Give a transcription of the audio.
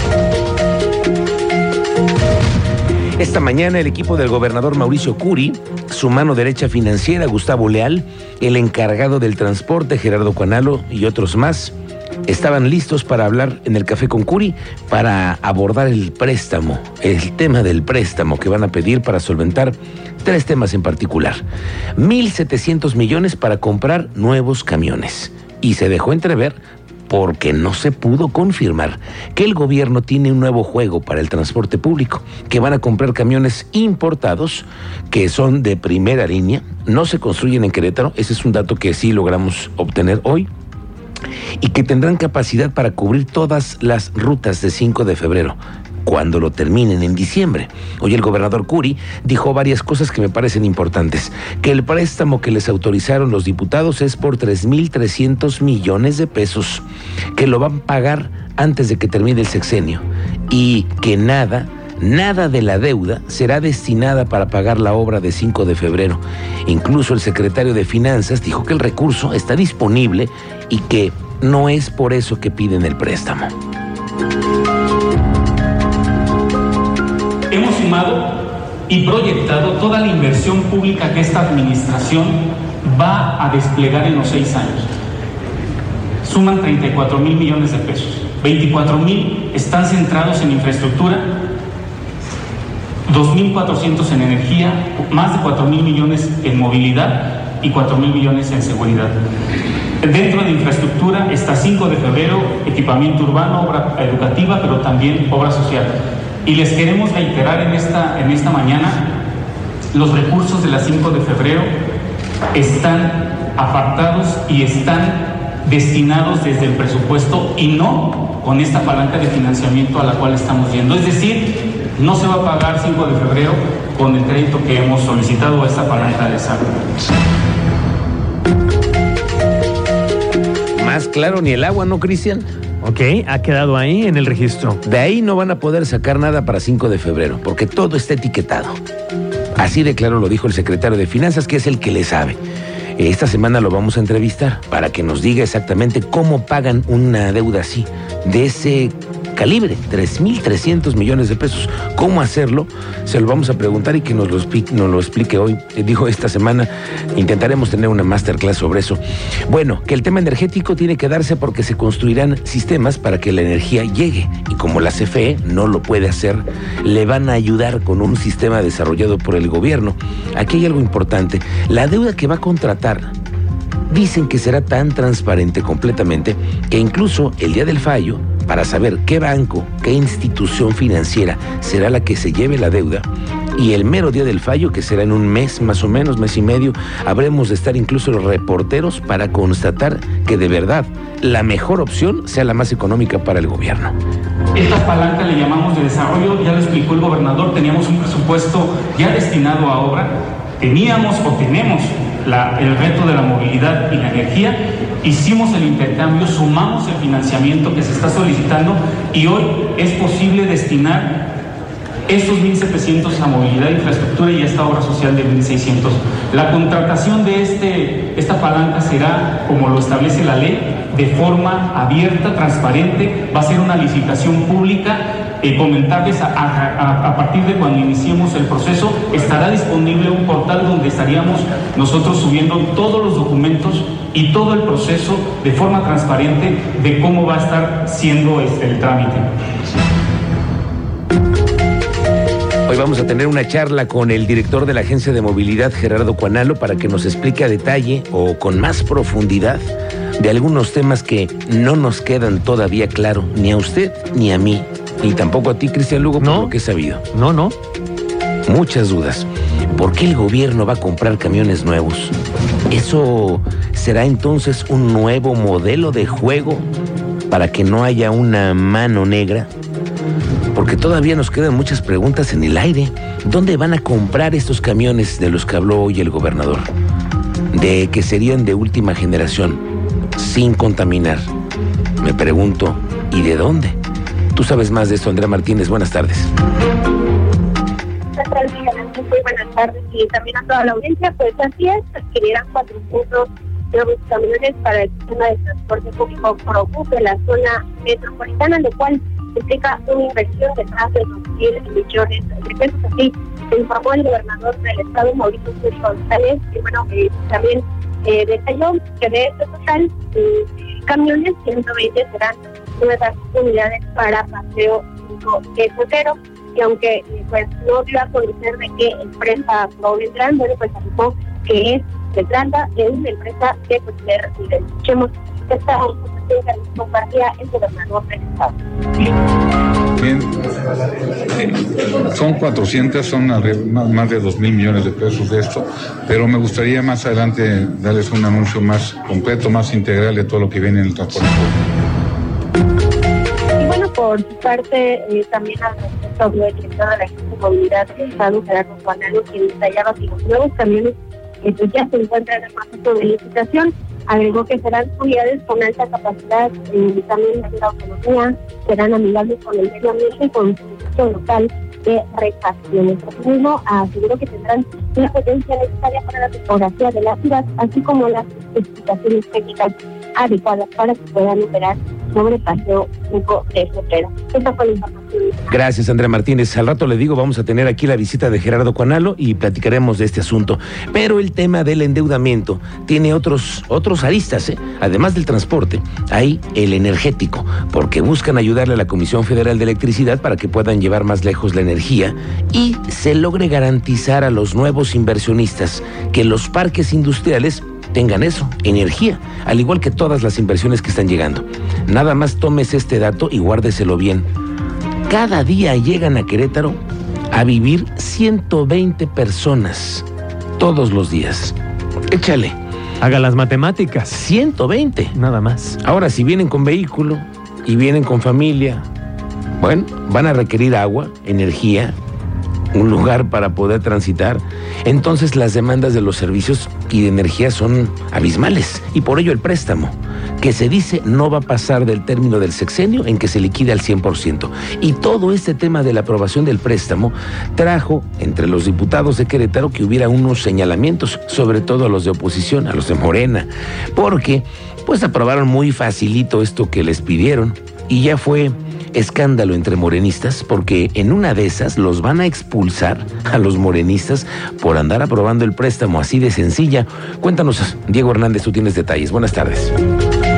Esta mañana el equipo del gobernador Mauricio Curi, su mano derecha financiera Gustavo Leal, el encargado del transporte Gerardo Cuanalo y otros más estaban listos para hablar en el café con Curi para abordar el préstamo, el tema del préstamo que van a pedir para solventar tres temas en particular. 1.700 millones para comprar nuevos camiones. Y se dejó entrever porque no se pudo confirmar que el gobierno tiene un nuevo juego para el transporte público, que van a comprar camiones importados que son de primera línea, no se construyen en Querétaro, ese es un dato que sí logramos obtener hoy, y que tendrán capacidad para cubrir todas las rutas de 5 de febrero cuando lo terminen en diciembre. Hoy el gobernador Curi dijo varias cosas que me parecen importantes. Que el préstamo que les autorizaron los diputados es por 3.300 millones de pesos, que lo van a pagar antes de que termine el sexenio y que nada Nada de la deuda será destinada para pagar la obra de 5 de febrero. Incluso el secretario de Finanzas dijo que el recurso está disponible y que no es por eso que piden el préstamo. Hemos sumado y proyectado toda la inversión pública que esta administración va a desplegar en los seis años. Suman 34 mil millones de pesos. 24 mil están centrados en infraestructura, 2.400 en energía, más de 4 mil millones en movilidad y 4 mil millones en seguridad. Dentro de infraestructura está 5 de febrero, equipamiento urbano, obra educativa, pero también obra social. Y les queremos reiterar en esta, en esta mañana, los recursos de la 5 de febrero están apartados y están destinados desde el presupuesto y no con esta palanca de financiamiento a la cual estamos yendo. Es decir, no se va a pagar 5 de febrero con el crédito que hemos solicitado a esta palanca de salud. Claro ni el agua, ¿no, Cristian? Ok, ha quedado ahí en el registro. De ahí no van a poder sacar nada para 5 de febrero, porque todo está etiquetado. Así de claro lo dijo el secretario de Finanzas, que es el que le sabe. Esta semana lo vamos a entrevistar para que nos diga exactamente cómo pagan una deuda así, de ese calibre, 3.300 millones de pesos. ¿Cómo hacerlo? Se lo vamos a preguntar y que nos lo explique, nos lo hoy. Eh, dijo esta semana, intentaremos tener una masterclass sobre eso. Bueno, que el tema energético tiene que darse porque se construirán sistemas para que la energía llegue. Y como la CFE no lo puede hacer, le van a ayudar con un sistema desarrollado por el gobierno. Aquí hay algo importante. La deuda que va a contratar dicen que será tan transparente completamente que incluso el día del fallo para saber qué banco, qué institución financiera será la que se lleve la deuda. Y el mero día del fallo, que será en un mes, más o menos, mes y medio, habremos de estar incluso los reporteros para constatar que de verdad la mejor opción sea la más económica para el gobierno. Esta palanca le llamamos de desarrollo, ya lo explicó el gobernador, teníamos un presupuesto ya destinado a obra, teníamos o tenemos el reto de la movilidad y la energía, hicimos el intercambio, sumamos el financiamiento que se está solicitando y hoy es posible destinar estos 1.700 a movilidad, infraestructura y a esta obra social de 1.600. La contratación de este, esta palanca será, como lo establece la ley, de forma abierta, transparente, va a ser una licitación pública eh, comentarles a, a, partir de cuando iniciemos el proceso, estará disponible un portal donde estaríamos nosotros subiendo todos los documentos y todo el proceso de forma transparente de cómo va a estar siendo este, el trámite. Hoy vamos a tener una charla con el director de la Agencia de Movilidad, Gerardo Cuanalo, para que nos explique a detalle o con más profundidad de algunos temas que no nos quedan todavía claro ni a usted ni a mí y tampoco a ti, Cristian Lugo, por lo que he sabido. No, no. Muchas dudas. ¿Por qué el gobierno va a comprar camiones nuevos? ¿Eso será entonces un nuevo modelo de juego para que no haya una mano negra? Porque todavía nos quedan muchas preguntas en el aire. ¿Dónde van a comprar estos camiones de los que habló hoy el gobernador? De que serían de última generación, sin contaminar. Me pregunto, ¿y de dónde? Tú sabes más de esto, Andrea Martínez. Buenas tardes. Muy buenas tardes y también a toda la audiencia. Pues así es, adquirirán 400 nuevos camiones para el sistema de transporte público ProBús de la zona metropolitana, lo cual implica una inversión de más de 2.000 millones de pesos. Así informó el gobernador del estado, Mauricio González, y bueno, eh, también eh, detalló que de este total eh, camiones, 120 serán nuevas unidades para paseo crucero y aunque pues no dio a conocer de qué empresa provendrán, bueno, pues afirmó que es, se trata de una empresa de primer nivel. Escuchemos esta que el gobernador del estado. Bien, son 400, son más de 2 mil millones de pesos de esto, pero me gustaría más adelante darles un anuncio más completo, más integral de todo lo que viene en el transporte bueno, por su parte, eh, también al respecto de el director de la de Movilidad del Estado, Gerardo Juanalo, quien detallaba que los nuevos camiones pues, ya se encuentran en el proceso de licitación Agregó que serán unidades con alta capacidad y también de autonomía, serán amigables con el medio ambiente y con su local de refacciones. Asimismo, aseguró que tendrán una potencia necesaria para la topografía de la ciudad, así como las especificaciones técnicas adecuadas para que puedan operar sobre Paseo 5 de información. Gracias, Andrea Martínez. Al rato le digo, vamos a tener aquí la visita de Gerardo Cuanalo y platicaremos de este asunto. Pero el tema del endeudamiento tiene otros, otros aristas, ¿eh? además del transporte. Hay el energético, porque buscan ayudarle a la Comisión Federal de Electricidad para que puedan llevar más lejos la energía y se logre garantizar a los nuevos inversionistas que los parques industriales tengan eso, energía, al igual que todas las inversiones que están llegando. Nada más tomes este dato y guárdeselo bien. Cada día llegan a Querétaro a vivir 120 personas, todos los días. Échale. Haga las matemáticas. 120. Nada más. Ahora, si vienen con vehículo y vienen con familia, bueno, van a requerir agua, energía, un lugar para poder transitar, entonces las demandas de los servicios y de energía son abismales y por ello el préstamo, que se dice no va a pasar del término del sexenio en que se liquide al 100%. Y todo este tema de la aprobación del préstamo trajo entre los diputados de Querétaro que hubiera unos señalamientos, sobre todo a los de oposición, a los de Morena, porque pues aprobaron muy facilito esto que les pidieron y ya fue escándalo entre morenistas porque en una de esas los van a expulsar a los morenistas por andar aprobando el préstamo así de sencilla. Cuéntanos, Diego Hernández, tú tienes detalles. Buenas tardes.